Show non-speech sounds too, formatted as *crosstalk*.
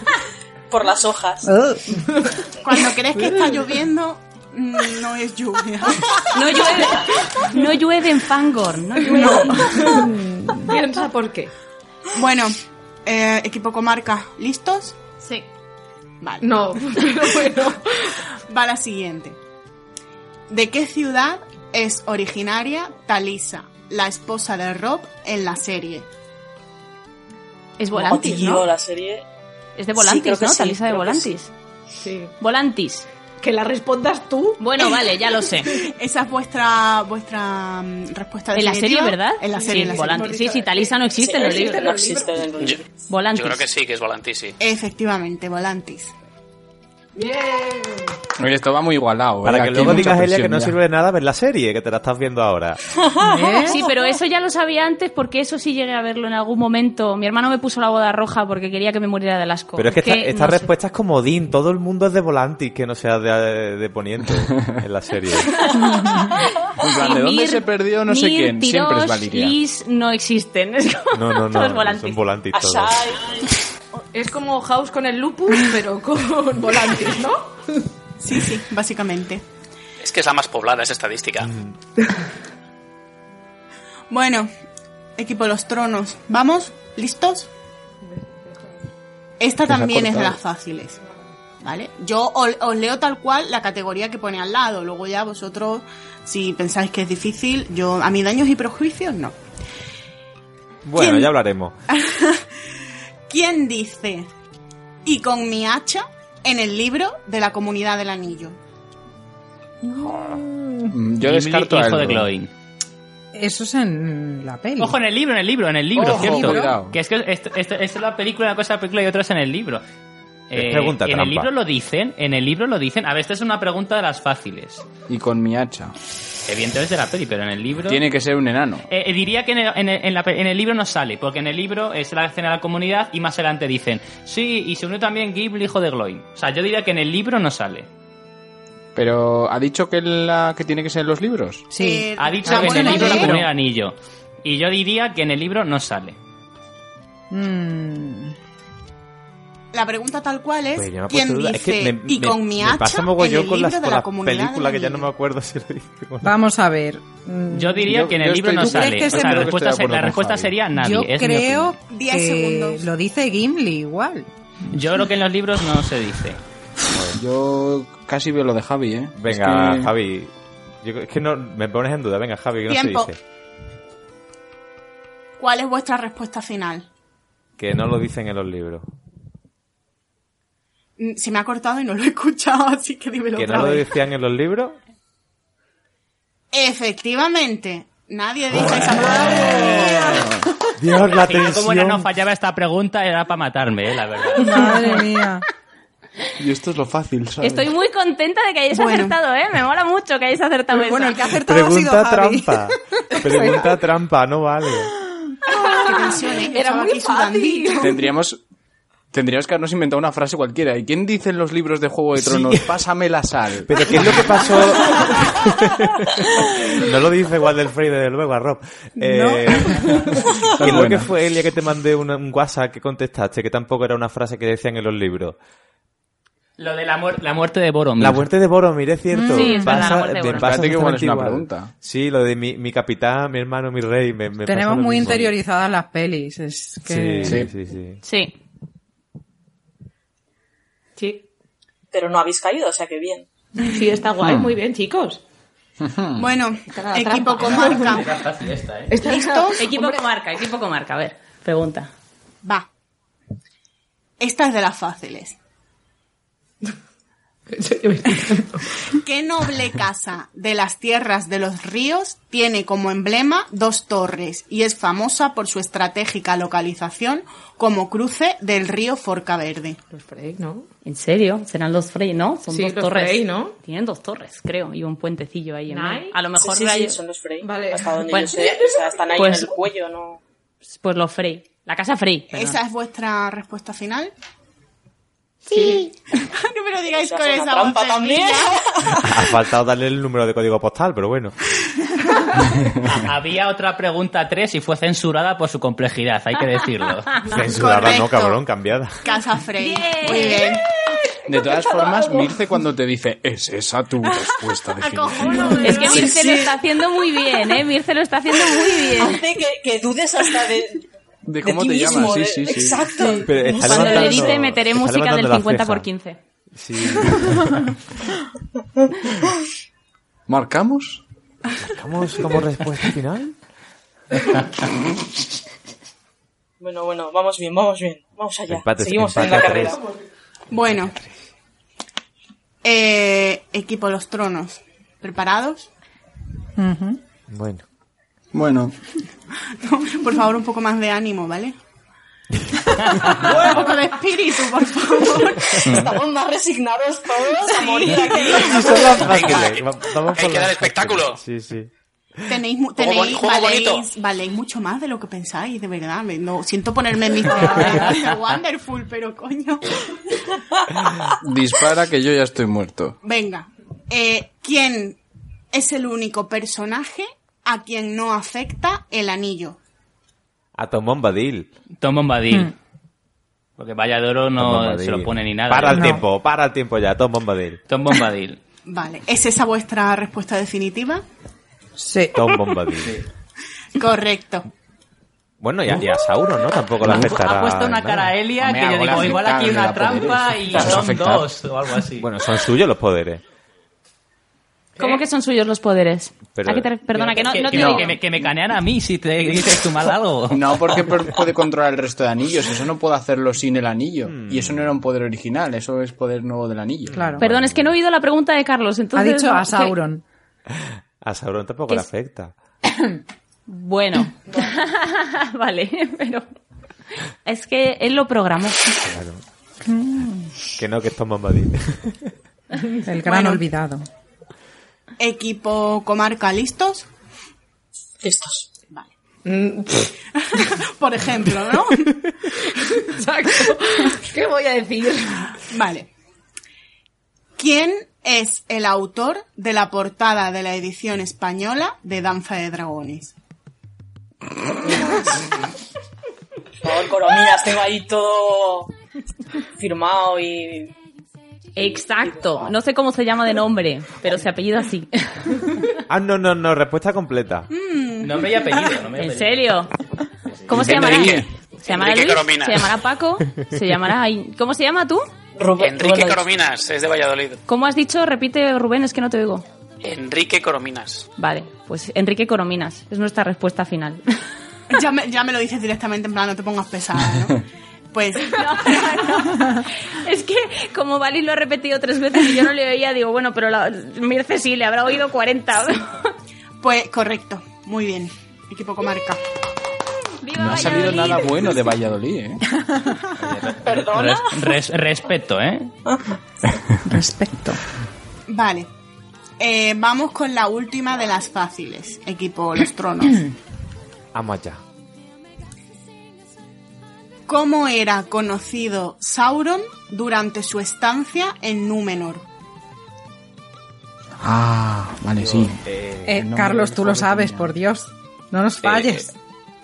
Por las hojas. Cuando crees que está lloviendo mm, no es lluvia. No llueve, no llueve en Fangorn, no llueve. Piensa por qué. Bueno, eh, equipo comarca, listos. Sí. Vale, *laughs* No, pero bueno. va la siguiente. ¿De qué ciudad es originaria Talisa, la esposa de Rob en la serie? Es Oh, Volantis, tío, ¿no? la serie... Es de Sí, creo Volantis, que ¿no? sí, Talisa de creo que Volantis. Sí. Volantis. Que la respondas tú. Bueno, vale, ya lo sé. *laughs* Esa es vuestra vuestra mm, respuesta En la definitiva. serie, ¿verdad? En la Sí, serie, en la serie. Volantis. Sí, sí, Ah, Talisa no existe en no los existe, libros. no existe en los Yo, libros. Volantis. yo creo que sí, que es Volantis, sí. Efectivamente, Volantis. Bien. Oye, esto va muy igualado. ¿eh? Para que Aquí luego hay mucha digas, Elia, que presión no ya. sirve de nada ver la serie, que te la estás *laughs* viendo ahora. Eh, ¿Eh? Sí, pero eso ya lo sabía antes porque eso sí llegué a verlo en algún momento. Mi hermano me puso la boda roja porque quería que me muriera del asco. Pero es que esta, esta no sé. respuesta es comodín. Todo el mundo es de Volantis, que no sea de, *laughs* de Poniente en la serie. En plan, Sí, ¿De dónde Mir- se perdió no sé Mir, quién? Siempre es Tirosh, Valiria. Lis no existen. *laughs* Es como No, no, todos no. Volantis. Son Volantis todos. Ashai. Es como House con el lupus, pero con volantes, ¿no? Sí, sí, básicamente. Es que es la más poblada, es estadística. Mm. *laughs* Bueno, equipo de los tronos. ¿Vamos? ¿Listos? Esta Nos ha también es de cortado. las fáciles. ¿Vale? Yo ol- os, leo tal cual la categoría que pone al lado. Luego ya vosotros, si pensáis que es difícil, yo a mis daños y prejuicios no. Bueno, ¿Quién? ya hablaremos. ¿Quién dice? Y con mi hacha en el libro de la comunidad del anillo. Mm, Yo Gimli, descarto hijo algo. de Cloin. Eso es en la peli. Ojo, en el libro, en el libro, en el libro, Ojo, cierto. cuidado. Que es que esto, esto- esto es la película, una cosa es la película y otra es en el libro. Eh, Es pregunta en trampa. el libro lo dicen, en el libro lo dicen. A ver, esta es una pregunta de las fáciles. Y con mi hacha. Evidentemente es de la peli, pero en el libro. Tiene que ser un enano. Eh, eh, diría que en el, en el- en la pe- en el libro no sale, porque en el libro es la escena de la comunidad y más adelante dicen, sí, y se unió también Ghibli, hijo de Gloin. O sea, yo diría que en el libro no sale. Pero ha dicho que, la, que tiene que ser en los libros. Sí. Ah, Eh, Ha dicho la que ah, en el buena libro la idea. comunidad del anillo. Y yo diría que en el libro no sale. Mm, La pregunta tal cual es, Pues yo me he puesto ¿quién duda. dice, Es que me- y me- con mi me hacha, pasa en mogollón el con las, libro de con la las comunidad películas que del ya no me libro? acuerdo si lo dice o no. vamos a ver. Mm, Yo diría Yo- que en el yo libro estoy- no ¿Tú crees sale. que se- O sea, creo la que respuesta, estoy de se- la acuerdo con respuesta Javi. sería nadie. yo es mi creo opinión. Diez que segundos. lo dice Gimli igual. Yo creo que en los libros no se dice. Yo casi veo lo de Javi, ¿eh? Venga, Es que- Javi. Yo, creo- es que no, me pones en duda. Venga, Javi, que no Tiempo. se dice. ¿Cuál es vuestra respuesta final? Que no lo dicen en los libros. Mm, Se me ha cortado y no lo he *laughs* escuchado, así que dímelo Que otra no lo vez. decían en los libros. Efectivamente, *laughs* nadie dice esa palabra. Dios, la Que yo como era no tensión. fallaba esta pregunta, era para matarme, eh, la verdad. Madre mía. Y esto es lo fácil, ¿sabes? *laughs* Estoy muy contenta de que hayáis Bueno. acertado, ¿eh? Me mola mucho que hayáis acertado eso. Bueno, el que ha acertado ha sido Pregunta Javi. *laughs* trampa. Pregunta trampa, no vale. Qué tensión, ¿eh? Yo Ah, Era estaba muy aquí sudandito. fácil. Tendríamos... Tendríamos que habernos inventado una frase cualquiera. ¿Y quién dice en los libros de Juego de Tronos, pásame la sal? Pero ¿qué es lo que pasó? no lo dice Waldelfrey desde luego a Rob. Eh, ¿Qué es lo que buena. fue el día que te mandé una- un WhatsApp que contestaste? Que tampoco era una frase que decían en los libros. Lo de la, muer- la muerte de Boromir. La muerte de Boromir, es cierto. Sí, es verdad, la muerte de me Boromir. pasa Espérate que igual exactamente es una igual. pregunta. Sí, lo de mi, mi capitán, mi hermano, mi rey. me- me Tenemos pasa lo muy mismo. interiorizadas las pelis. Es que... Sí, sí, sí. sí. Sí. Sí, Pero no habéis caído, o sea que bien. sí, está guay, muy bien, chicos. Bueno, Cara de equipo trampa. comarca. fácil esta, ¿eh? Está- *laughs* Equipo comarca, equipo comarca. A ver, pregunta. Va. Esta es de las fáciles. ¿Qué noble casa de las tierras de los ríos tiene como emblema dos torres y es famosa por su estratégica localización como cruce del río Forcaverde? Los Frey, ¿no? ¿En serio? ¿Serán los Frey, no? Son Sí, dos los torres. Frey, ¿no? Tienen dos torres, creo, y un puentecillo ahí. en Nine. medio. A lo Sí, mejor sí, la- sí, son los Frey. Vale. Hasta donde Bueno. yo sé. O sea, están ahí Pues- en el cuello, ¿no? pues los Frey. La casa Frey. perdón. ¿Esa es vuestra respuesta final? Sí. no me lo digáis Se con hace una esa trampa voz de también. niña. Ha faltado darle el número de código postal, pero bueno. Había otra pregunta 3 y fue censurada por su complejidad, hay que *laughs* decirlo. Ah, Censurada, no, Correcto. cabrón, cambiada. Casa Frey. Bien. Muy bien. De todas formas, Mirce cuando te dice, ¿es esa tu respuesta definitiva? Acojóname, Es que ¿no? Mirce lo está haciendo muy bien, ¿eh? Mirce lo está haciendo muy bien. Hace que, que dudes hasta de, ¿eh? ¿De de cómo ti te mismo. llamas? Sí, de- sí, sí. Exacto. Pero está Cuando le levantando- edite meteré está música levantando del la 50 por ceja. 15. Sí. *laughs* ¿Marcamos? ¿Marcamos como respuesta final? Bueno, bueno, vamos bien, vamos bien. Vamos allá. Empate, Seguimos en empate la a carrera. tres. Bueno. Eh, equipo Los Tronos. ¿Preparados? Ujú. Bueno. Bueno. Por favor, un poco más de ánimo, ¿vale? un poco de espíritu, por favor. Estamos más resignados todos a morir aquí. fáciles. Vamos Hay por que dar las espectáculo. fáciles. Sí, sí. Tenéis, mu- Juego tenéis boni- juego valéis, bonito. valéis mucho más de lo que pensáis, de verdad. Me- No, siento ponerme *laughs* en mis de Wonderful, pero coño. Dispara que yo ya estoy muerto. Venga. Eh, ¿Quién es el único personaje a quien no afecta el anillo? A Tom Bombadil. Tom Bombadil. Mm. Porque vaya de oro Tom no Bombadil. se lo pone ni nada. Para el ¿eh? tiempo, para el tiempo ya, Tom Bombadil. Tom Bombadil. Vale. ¿Es esa vuestra respuesta definitiva? Sí. Tom Bombadil. Correcto. Bueno, y a, y a Sauron, ¿no? Tampoco le afectará. Ha puesto una nada. cara a Elia Hombre, que yo hago la digo, igual afectada, aquí me una da poderes. trampa y Vas a son afectar. dos o algo así. Bueno, son suyos los poderes. ¿Cómo que son suyos los poderes? Pero- ¿A qué te ref- Perdona, que no, no te que, digo. que me, que me canean a mí si te dices tú mal algo. No, porque per- puede controlar el resto de anillos. Eso no puedo hacerlo sin el anillo. Hmm. Y eso no era un poder original, eso es poder nuevo del anillo. Claro. Perdón, es que no he oído la pregunta de Carlos. ha Entonces, dicho no, a que- Sauron. A Sauron tampoco Que le es- afecta. Bueno, *laughs* vale, pero es que él lo programó. Que no, que es Tom Bombadil. *laughs* El gran Bueno. olvidado. Equipo comarca, ¿listos? Listos. Vale. *laughs* Por ejemplo, ¿no? *laughs* Exacto. ¿Qué voy a decir? Vale. ¿Quién es el autor de la portada de la edición española de Danza de Dragones? Por Corominas, tengo ahí todo firmado y... Exacto. No sé cómo se llama de nombre, pero se apellida así. Ah, no, no, no, respuesta completa. Mm. Nombre y apellido, nombre y ¿En apellido. serio? ¿Cómo se llamará? Enrique. ¿Se llamará Enrique Luis? Coromina. ¿Se llamará Paco? ¿Se llamará... ¿Cómo se llama tú? Rubén- Enrique Rubén- Corominas, es de Valladolid. ¿Cómo has dicho? Repite, Rubén, es que no te oigo. Enrique Corominas. Vale, pues Enrique Corominas. Es nuestra respuesta final. *laughs* Ya me, ya me *laughs* lo dices directamente, en plan, no te pongas pesada, *laughs* ¿no? Pues Es que como Valis lo ha repetido tres veces y yo no le oía, digo, bueno, pero la, Mirce sí, le habrá oído 40. Pues correcto, muy bien. Equipo comarca. ¡Viva No ha salido Valladolid! nada bueno de Valladolid, ¿eh? ¿Perdona? Res- respeto, ¿eh? Respecto. Vale. Eh, vamos con la última de las fáciles, equipo Los Tronos. Vamos allá. ¿Cómo era conocido Sauron durante su estancia en Númenor? Ah, vale, sí. Eh, Carlos, tú lo sabes, por Dios. No Eh, nos falles.